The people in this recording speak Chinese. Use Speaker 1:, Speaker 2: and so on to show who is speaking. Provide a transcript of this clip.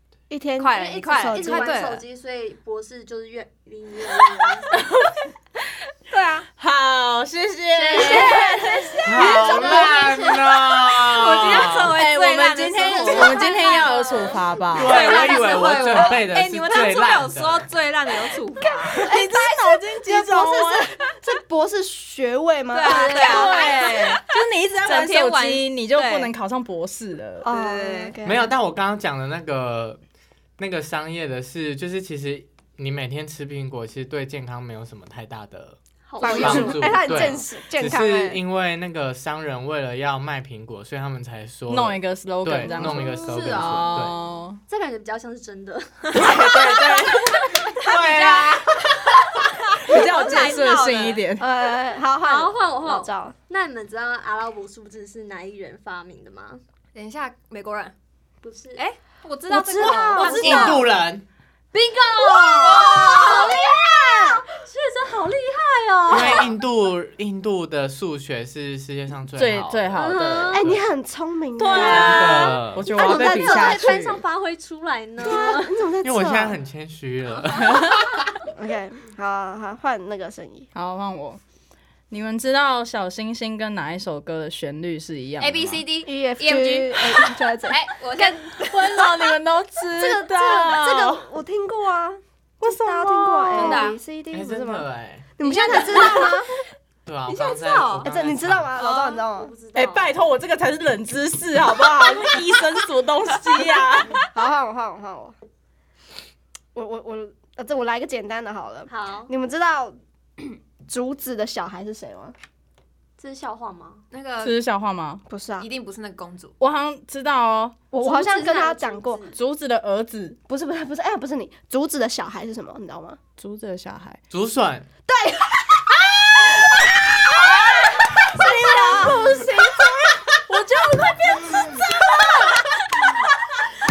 Speaker 1: 一天
Speaker 2: 快
Speaker 3: 因
Speaker 2: 了
Speaker 3: 为
Speaker 2: 你
Speaker 3: 一直
Speaker 2: 快
Speaker 3: 手
Speaker 2: 了
Speaker 3: 一
Speaker 2: 你
Speaker 3: 直
Speaker 2: 快
Speaker 3: 玩
Speaker 2: 对
Speaker 3: 手
Speaker 2: 了
Speaker 3: 机，所以博士就是越离你越远。
Speaker 2: 对啊，
Speaker 4: 好，谢谢。
Speaker 5: 好烂啊呐！
Speaker 2: 我今天要成
Speaker 4: 哎、我们
Speaker 2: 为最烂的
Speaker 4: 今
Speaker 2: 生
Speaker 4: 天
Speaker 2: 活
Speaker 4: 我们今天要有处罚吧？
Speaker 5: 对， 我以为我准备的
Speaker 2: 哎、
Speaker 5: 是
Speaker 2: 你们
Speaker 5: 最
Speaker 2: 当初
Speaker 5: 烂
Speaker 2: 有说
Speaker 5: 的。
Speaker 2: 最烂的有处罚，
Speaker 4: 你这脑筋急转弯，
Speaker 1: 这博士学位吗？
Speaker 2: 对啊对 啊，
Speaker 4: 对，就是你一直在玩
Speaker 2: 整天
Speaker 4: 手
Speaker 2: 玩
Speaker 4: 机，你就不
Speaker 2: 对
Speaker 4: 能考上博士了。
Speaker 1: 哦
Speaker 2: 对
Speaker 1: ，OK
Speaker 5: 没有，但我刚刚讲的那个那个商业的是，就是其实你每天吃苹果，其实对健康没有什么太大的
Speaker 3: 好
Speaker 5: 帮
Speaker 3: 我
Speaker 5: 助。
Speaker 1: 哎，他很
Speaker 5: 对
Speaker 1: 健，实
Speaker 5: 只
Speaker 1: 健康
Speaker 5: 是
Speaker 1: 哎，
Speaker 5: 因为那个商人为了要卖苹果，所以他们才说
Speaker 4: 弄一
Speaker 5: 个
Speaker 4: 个
Speaker 5: 对
Speaker 4: slogan 这样
Speaker 5: 弄一个
Speaker 3: 是
Speaker 5: slogan 说
Speaker 4: 哦，
Speaker 3: 这感觉比较像是真的，
Speaker 5: 对对对对啊！
Speaker 4: 比较有建设性一点。
Speaker 1: 呃，好
Speaker 3: 好
Speaker 1: 好
Speaker 3: 换我换
Speaker 1: 老
Speaker 3: 我。
Speaker 1: 赵，
Speaker 3: 那你们知道阿拉伯数字是哪一人发明的吗？
Speaker 2: 等一下，美国人，
Speaker 3: 不是，
Speaker 2: 哎我知道
Speaker 1: 我
Speaker 2: 这
Speaker 1: 知
Speaker 2: 个，
Speaker 1: 道我知
Speaker 5: 印 度人，
Speaker 1: 哎
Speaker 3: ，bingo，好厉害，学生好厉害
Speaker 5: 因
Speaker 3: 哦。
Speaker 5: 为印度印度的数学是世界上最
Speaker 4: 最
Speaker 5: 好
Speaker 4: 最好的，
Speaker 1: 哎，你很聪明哎，
Speaker 4: 对啊
Speaker 5: 的
Speaker 4: 我，觉得
Speaker 3: 那
Speaker 4: 我
Speaker 3: 怎么
Speaker 4: 要
Speaker 3: 在
Speaker 4: 被
Speaker 3: 这
Speaker 4: 比
Speaker 3: 种
Speaker 4: 下
Speaker 3: 在
Speaker 4: 去。
Speaker 3: 班上发挥出来呢？
Speaker 1: 你怎么在
Speaker 5: 因为
Speaker 1: 这？
Speaker 5: 我现在很谦虚了。
Speaker 1: 哦 OK，好好换那个声音，
Speaker 4: 好，换我。你们知道小星星跟哪一首歌的旋律是一样的吗
Speaker 2: A B C D，
Speaker 1: E F G，
Speaker 2: EFG
Speaker 1: 哎就在这。
Speaker 2: 哎、我先
Speaker 4: 为什哦么你们都知道？
Speaker 1: 这个这个这个我听过啊，为什大家听过
Speaker 2: 真的啊
Speaker 1: A B C D
Speaker 5: 哎，
Speaker 1: 不是
Speaker 5: 真的
Speaker 1: 吗？
Speaker 5: 哎，
Speaker 1: 你们现在才知道吗？
Speaker 5: 对啊，
Speaker 2: 你
Speaker 5: 我
Speaker 2: 现在
Speaker 5: 刚
Speaker 2: 知
Speaker 5: 才
Speaker 2: 道
Speaker 5: 我
Speaker 1: 哎，
Speaker 5: 刚
Speaker 1: 这
Speaker 5: 才
Speaker 1: 你知道
Speaker 5: 查
Speaker 1: 吗？
Speaker 2: 哦
Speaker 1: 老赵，你知道
Speaker 3: 我
Speaker 1: 吗
Speaker 3: 不？知道。
Speaker 4: 哎、拜托，我这个才是冷知识，好 不好？这医生什么东西呀、
Speaker 1: 好，换我，换我，换我。我我我，呃，这我来一个简单的好了。
Speaker 3: 好，
Speaker 1: 你们知道 竹子的小孩是谁吗？
Speaker 3: 这是笑话吗？
Speaker 2: 那
Speaker 4: 这
Speaker 2: 个
Speaker 4: 是笑话吗？
Speaker 1: 不是啊
Speaker 2: 一，定不是那个公主，
Speaker 4: 我好像知道哦，
Speaker 1: 我我好像
Speaker 3: 竹子
Speaker 1: 跟
Speaker 3: 是哪
Speaker 1: 他
Speaker 3: 个
Speaker 1: 讲过
Speaker 3: 竹，子
Speaker 4: 竹子的儿子，
Speaker 1: 不是不是不是，哎，不是你，竹子的小孩是什么？你知道吗？
Speaker 4: 竹子的小孩，
Speaker 5: 竹笋，
Speaker 1: 啊
Speaker 4: 不行，我觉得我快变